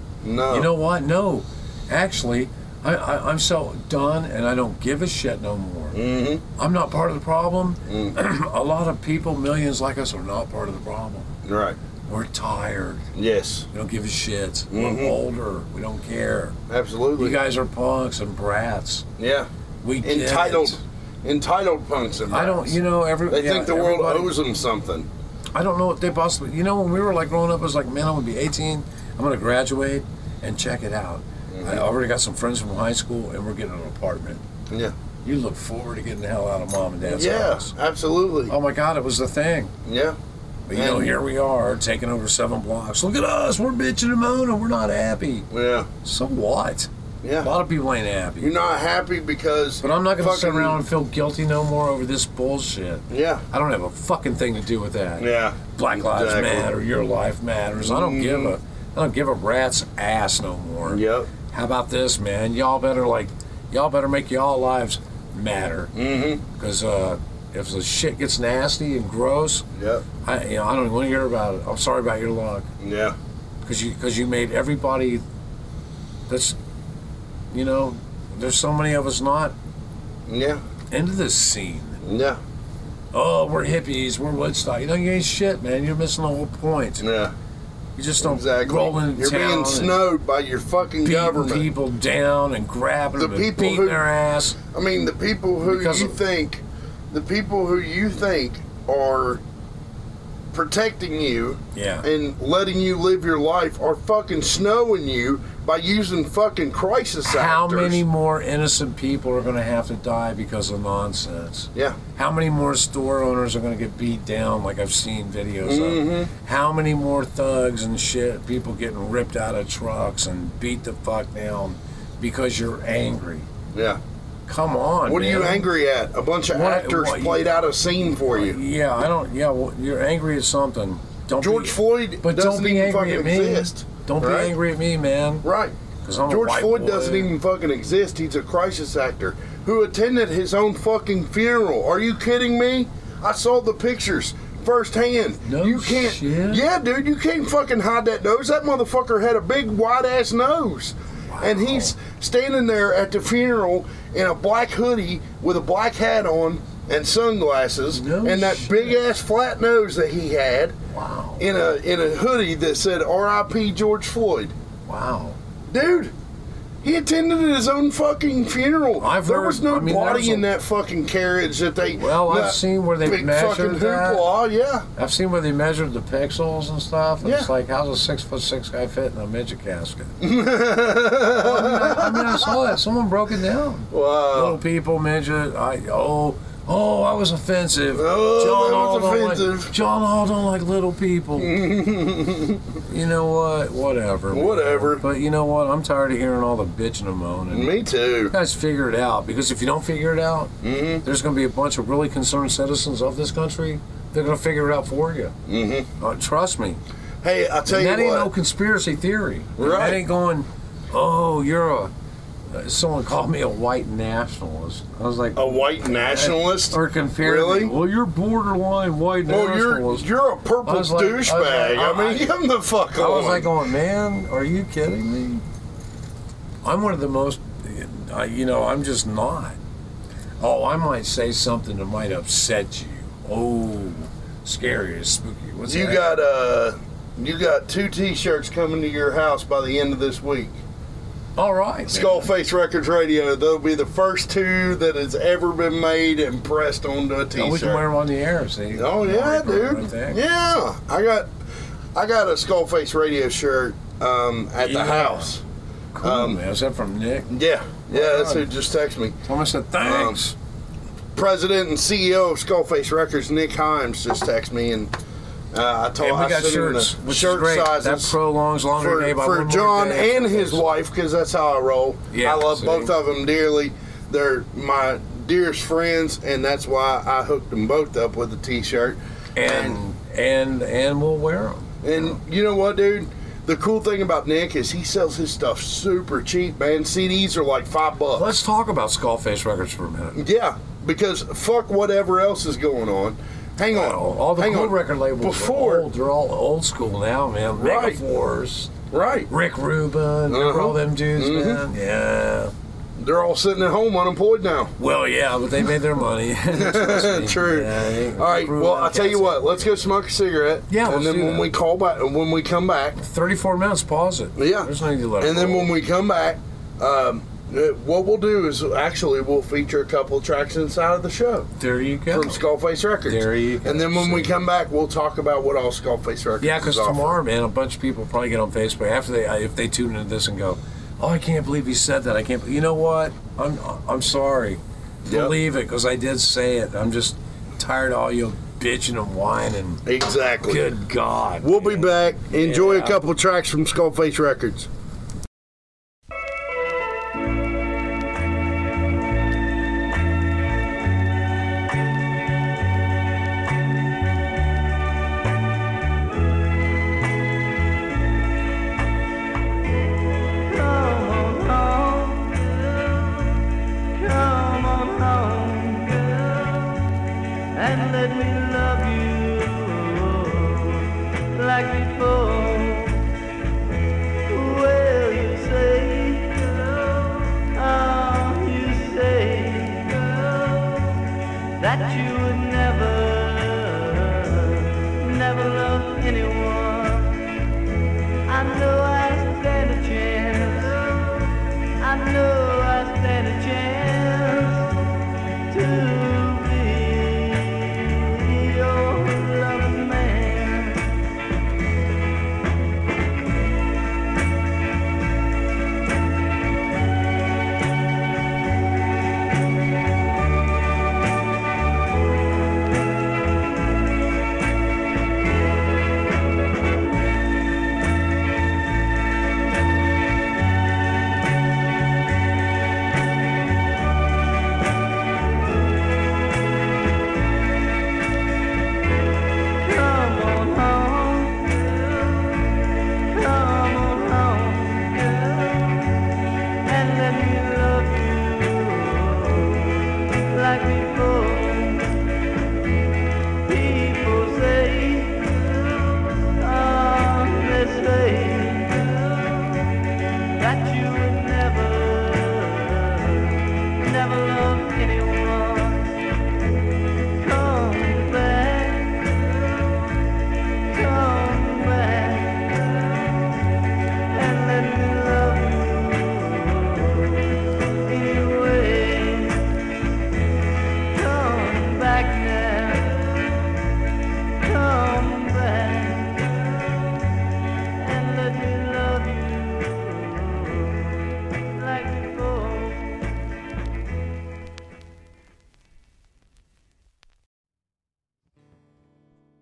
No. You know what? No, actually, I, I I'm so done and I don't give a shit no more. Mm-hmm. I'm not part of the problem. Mm. a lot of people, millions like us, are not part of the problem. Right. We're tired. Yes. We don't give a shit. Mm-hmm. We're older. We don't care. Absolutely. You guys are punks and brats. yeah. We get it. Entitled. Entitled punks and I don't. You know, every They yeah, think the world everybody- owes them something. I don't know what they possibly. You know, when we were like growing up, it was like, man, I'm gonna be 18. I'm gonna graduate and check it out. Mm-hmm. I already got some friends from high school, and we're getting an apartment. Yeah. You look forward to getting the hell out of mom and dad's yeah. house. Absolutely. Oh my God, it was the thing. Yeah. But you know, And- here we are taking over seven blocks. Look at us, we're bitching and moaning, we're not happy. Yeah. So what? A Yeah. lot of people ain't happy. You're not happy because. But I'm not gonna sit fucking- around and feel guilty no more over this bullshit. Yeah. I don't have a fucking thing to do with that. Yeah. Black lives Exactly. Mm-hmm. matter, your life matters. I don't give a I don't give a rat's ass no more. Yep. How about this, man? Y'all better like y'all better make y'all lives matter. Mm-hmm. Cause uh, if the shit gets nasty and gross, Yep. I you know I don't want to hear about it. I'm sorry about your luck. Yeah. Cause you cause you made everybody that's you know there's so many of us not Yeah. into this scene. Yeah. Oh, we're hippies. We're Woodstock. You know, you ain't shit, man. You're missing the whole point. Yeah. You just don't Exactly. roll into You're town being snowed by your fucking and beating government. people down and grabbing The them and people beating who- their ass. I mean, the people who Because you of- think, the people who you think are protecting you Yeah. and letting you live your life are fucking snowing you by using fucking crisis How actors. many more innocent people are going to have to die because of nonsense? Yeah. How many more store owners are going to get beat down like I've seen videos of? Mm-hmm. How many more thugs and shit, people getting ripped out of trucks and beat the fuck down because you're angry? Yeah. Come on. What are you man. angry at? A bunch of What- actors what- played out a scene for you. Yeah, I don't. Yeah, well, you're angry at something. Don't George be, Floyd but doesn't don't be even angry fucking at me. exist. Don't right? be angry at me, man. Right. 'Cause I'm a George white Floyd boy. doesn't even fucking exist. He's a crisis actor who attended his own fucking funeral. Are you kidding me? I saw the pictures firsthand. No you can't. shit. Yeah, dude, you can't fucking hide that nose. That motherfucker had a big wide ass nose. And he's standing there at the funeral in a black hoodie with a black hat on and sunglasses No and that shit. big ass flat nose that he had Wow. in a in a hoodie that said RIP George Floyd. Wow. Dude, he attended his own fucking funeral. I've there heard- was no I mean, body there's a- in that fucking carriage that they. Well, I've that seen where they've big measured fucking that. hoopla. Yeah, I've seen where they measured the pixels and stuff. And It's Yeah. like, how's a six foot six guy fit in a midget casket? Well, I, mean, I, I mean, I saw that. Someone broke it down. wow. Little people, midget. I oh oh, I was offensive. Oh, that was don't like- offensive. John Hall don't like little people. you know what? Whatever. man. Whatever. But you know what? I'm tired of hearing all the bitching and moaning. Me too. You guys figure it out because if you don't figure it out, Mm-hmm. there's going to be a bunch of really concerned citizens of this country. They're going to figure it out for you. Mm-hmm. Uh, trust me. Hey, I tell And that you ain't what. no conspiracy theory. And Right. That ain't going, oh, you're a. uh, Someone called me a white nationalist. I was like, a white nationalist. or compared. Oh, Really? Well, you're borderline white well, you're nationalist. you're a purple I was like- I was like, douchebag. I, I- mean, give him the fuck I on. was like, going, man, are you kidding me? I'm one of the most, I, you know, I'm just not. Oh, I might say something that might upset you. Oh, scary, spooky. What's you that? got uh, you got two T-shirts coming to your house by the end of this week. All right. man. Skullface Records Radio. They'll be the first two that has ever been made and pressed onto a T-shirt. Oh, we can wear them on the air. See? Oh yeah, Right there, dude. right there. Yeah, I got I got a Skullface Radio shirt um, at Yeah. the house. Cool, Um, man. Is that from Nick? Yeah, yeah, that's who Right. just texted me. Thomas said thanks. President and CEO of Skullface Records, Nick Himes, just texted me, and uh, I told and we I got sent him the shirts, which shirt is great. That sizes. prolongs for, longer day by for one more John day. and his wife because that's how I roll. Yeah, I love see. both of them dearly. They're my dearest friends, and that's why I hooked them both up with a T-shirt. and and and we'll wear them. Oh. And you know what, dude? the cool thing about Nick is he sells his stuff super cheap, man. CDs are like five bucks. Let's talk about Skullface Records for a minute. Yeah, because fuck whatever else is going on. Hang on, Oh, All the hang cool on. record labels before, are old. They're all old school now, man. Right. Megaforce, right? Rick Rubin, remember Uh-huh. Mm-hmm. all them dudes, man? Yeah. They're all sitting at home unemployed now. Well, yeah, but they made their money. Trust me. True. Yeah, they- All right. Rubin Well, I'll tell you canceled. what. Let's go smoke a cigarette. Yeah, And let's then do when that. we call back, when we come back, 34 minutes, pause it. Yeah. There's no need to let it and then roll. when we come back, um, uh, what we'll do is actually we'll feature a couple of tracks inside of the show There you go. from Skullface Records. Oh. There you go. And then when we come back, we'll talk about what all Skullface Records. Yeah, because because tomorrow, man, a bunch of people probably get on Facebook after they if they tune into this and go, "Oh, I can't believe he said that. I can't." be-" You know what? I'm I'm sorry. Yep. Believe it, because I did say it. I'm just tired of all your bitching and whining. Exactly. Good God. We'll be man. back. Enjoy Yeah. a couple of tracks from Skullface Records. Come on home, girl, and let me love you like before. Well, you say girl, oh, you say girl, that you would never, never love anyone. I know I stand a chance. I know I stand a chance to be your loving man. Come on home, girl. Come on home, girl. And let me love you like before. People say, oh, they say, that you would never, never love anyone. Come back, come back, and let me love you anyway. Come back now, come back, and let me love you like before.